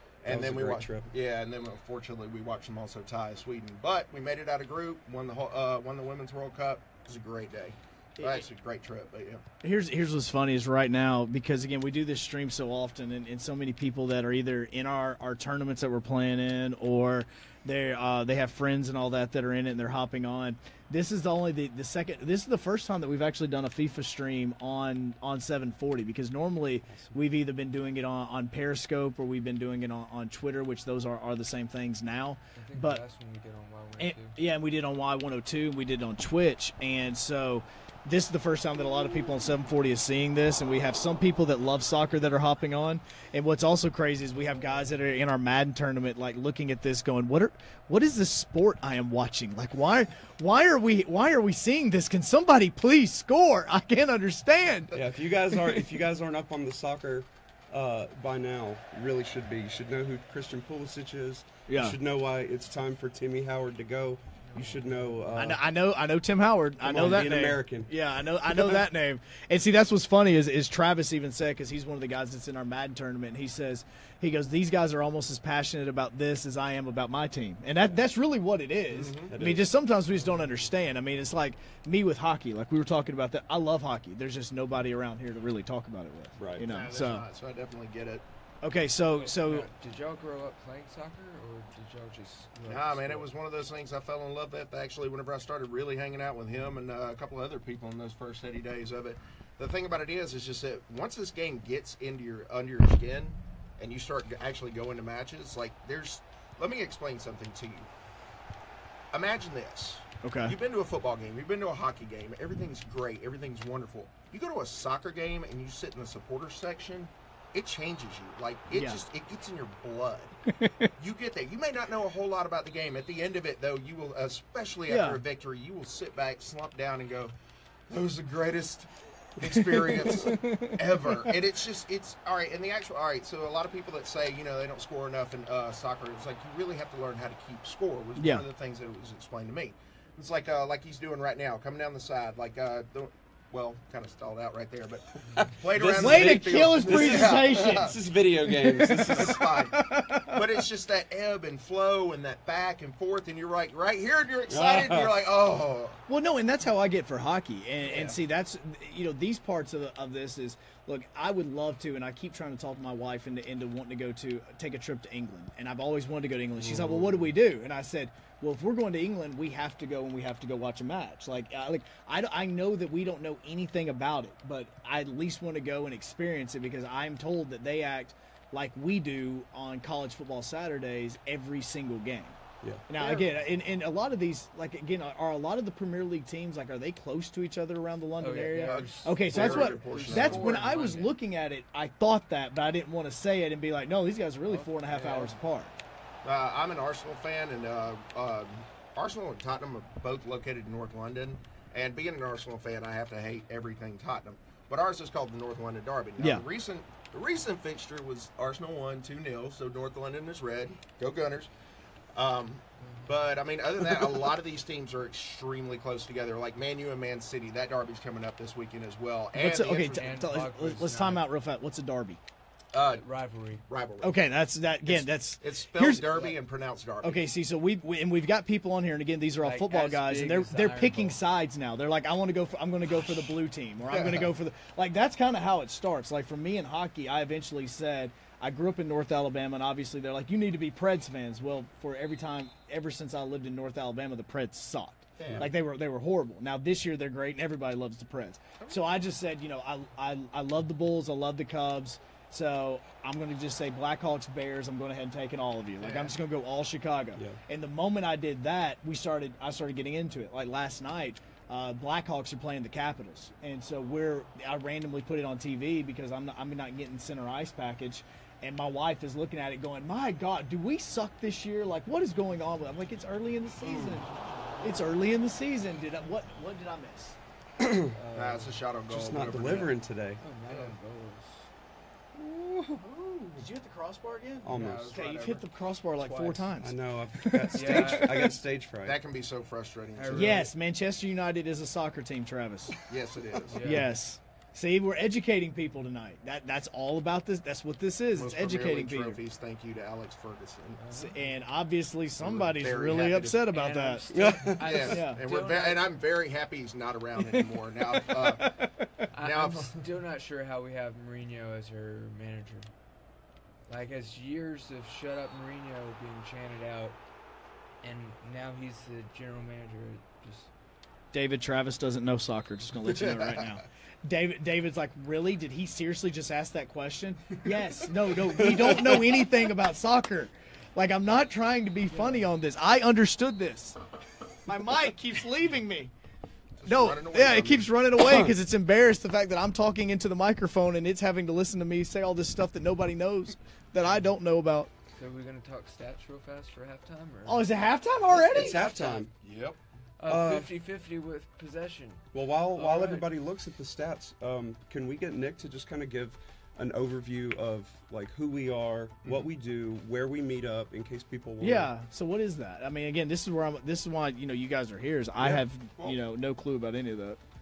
And was then a we watched, trip. yeah, and then unfortunately we watched them also tie Sweden, but we made it out of group, won the whole, uh, won the Women's World Cup. It was a great day. Well, actually, a great trip, but yeah. here's here's what's funny is right now because again we do this stream so often and, and so many people that are either in our, our tournaments that we're playing in or they uh, they have friends and all that that are in it and they're hopping on. This is the only the, the second. This is the first time that we've actually done a FIFA stream on on 740 because normally we've either been doing it on, on Periscope or we've been doing it on, on Twitter, which those are, are the same things now. I think But the last we did on Y102. and, yeah, and we did on Y102, and we did on Twitch, and so this is the first time that a lot of people on 740 is seeing this, and we have some people that love soccer that are hopping on. And what's also crazy is we have guys that are in our Madden tournament, like looking at this, going, "What are, what is this sport I am watching? Like, why, why are we, why are we seeing this? Can somebody please score? I can't understand." Yeah, if you guys are if you guys aren't up on the soccer uh, by now, you really should be. You should know who Christian Pulisic is. Yeah. You should know why it's time for Timmy Howard to go. You should know. Uh, I know, I know, I know Tim Howard. I know on, that name. American. Yeah, I know, I know that name. And see, that's what's funny is, is Travis even said because he's one of the guys that's in our Madden tournament. He says he goes, these guys are almost as passionate about this as I am about my team, and that that's really what it is. I mean, is. just sometimes we just don't understand. I mean, it's like me with hockey. Like we were talking about that. I love hockey. There's just nobody around here to really talk about it with. Right. You know. Yeah, so not- so I definitely get it. Okay, so so did y'all grow up playing soccer, or did y'all just? love Nah, man, it was one of those things I fell in love with. Actually, whenever I started really hanging out with him and uh, a couple of other people in those first 80 days of it, the thing about it is, is just that once this game gets into your under your skin, and you start actually going to matches, like there's. Let me explain something to you. Imagine this. okay. You've been to a football game, you've been to a hockey game, everything's great, everything's wonderful. You go to a soccer game and you sit in the supporter section, it changes you. Like it Yeah. just it gets in your blood. you get that. You may not know a whole lot about the game. At the end of it though, you will especially after Yeah. a victory, you will sit back, slump down and go, That was the greatest experience ever. And it's just it's all right. And the actual all right. So a lot of people that say you know they don't score enough in uh, soccer, it's like you really have to learn how to keep score. Was Yeah. one of the things that was explained to me. It's like uh, like he's doing right now, coming down the side, like uh, the, well, kind of stalled out right there, but played This around. Way to kill his presentation. This is video games. This is It's fine. but it's just that ebb and flow and that back and forth, and you're like right here, and you're excited, and you're like, oh, Well, no, and that's how I get for hockey. And, and see, that's you know these parts of, the, of this is look. I would love to, and I keep trying to talk to my wife into into wanting to go to take a trip to England. And I've always wanted to go to England. She's like, "Well, what do we do?" And I said, "Well, if we're going to England, we have to go and we have to go watch a match. Like, uh, like I, I know that we don't know anything about it, but I at least want to go and experience it because I'm told that they act like we do on college football Saturdays every single game." yeah. Now again, in, in a lot of these, like again, are, are a lot of the Premier League teams like are they close to each other around the London Oh, yeah, area? yeah. Okay, so that's what good portion of that's when I was London. looking at it. I thought that, but I didn't want to say it and be like, no, these guys are really four and a half yeah. hours apart. Uh, I'm an Arsenal fan, and uh, uh, Arsenal and Tottenham are both located in North London. And being an Arsenal fan, I have to hate everything Tottenham. But ours is called the North London Derby. Now, Yeah. The recent, the recent fixture was Arsenal won two 0 so North London is red. Go Gunners. Um, but I mean, other than that, a lot of these teams are extremely close together. Like Man U and Man City, that derby's coming up this weekend as well. And a, okay? T- t- let's, let's time out real fast. What's a derby? Uh, rivalry. rivalry. Okay, that's that again. that's It's spelled here's- Derby and pronounced Derby. Okay, see, so we, we and we've got people on here, and again, these are all Like, football guys, and they're they're picking Bowl. sides now. They're like, I want to go for, I'm going to go for the blue team, or I'm going to go for the like. That's kind of how it starts. Like for me in hockey, I eventually said I grew up in North Alabama, and obviously they're like, you need to be Preds fans. Well, for every time, ever since I lived in North Alabama, the Preds sucked. Yeah. Like they were they were horrible. Now this year they're great, and everybody loves the Preds. So I just said, you know, I I, I love the Bulls, I love the Cubs. So I'm going to just say Blackhawks, Bears. I'm going ahead and taking all of you. Like I'm just going to go all Chicago. Yeah. And the moment I did that, we started. I started getting into it. Like last night, uh, Blackhawks are playing the Capitals, and so we're. I randomly put it on TV because I'm not. I'm not getting center ice package. And my wife is looking at it, going, "My God, do we suck this year? Like, what is going on?" with I'm like, "It's early in the season. It's early in the season. Did I, what? What did I miss?" Nah, it's a shot on goal. Just not delivering today. Did you hit the crossbar again? Almost. Okay, you've hit the crossbar like four Twice. times. I know. I've got stage. Yeah. I got stage fright. That can be so frustrating. Too. really- Yes, Manchester United is a soccer team, Travis. Yes, it is. Yeah. Yes. See, we're educating people tonight. That that's all about this. That's what this is. Most it's Premier educating League people. Trophies. Thank you to Alex Ferguson. S- And obviously, somebody's very really happy to- upset about that. still- I'm Yes, Yeah. and we're ve- not- and I'm very happy he's not around anymore. Now, uh, I, Now- I'm still not sure how we have Mourinho as her manager. Like, as years of shut up Mourinho being chanted out, and now he's the general manager. Just David Travis doesn't know soccer. Just gonna let you know right now. David David's like, really? Did he seriously just ask that question? yes. No, no. We don't know anything about soccer. Like, I'm not trying to be funny on this. I understood this. My mic keeps leaving me. No, yeah, from it keeps running away because it's embarrassed the fact that I'm talking into the microphone and it's having to listen to me say all this stuff that nobody knows that I don't know about. so we're gonna talk stats real fast for halftime, or Oh, is it halftime already? It's halftime. yep. Uh, uh, 50-50 with possession. Well, while while right. everybody looks at the stats, um, can we get Nick to just kind of give an overview of like who we are, what we do, where we meet up, in case people want Yeah. So what is that? I mean, again, this is where I'm. This is why you know you guys are here. Is I Yeah. have Well- you know no clue about any of that.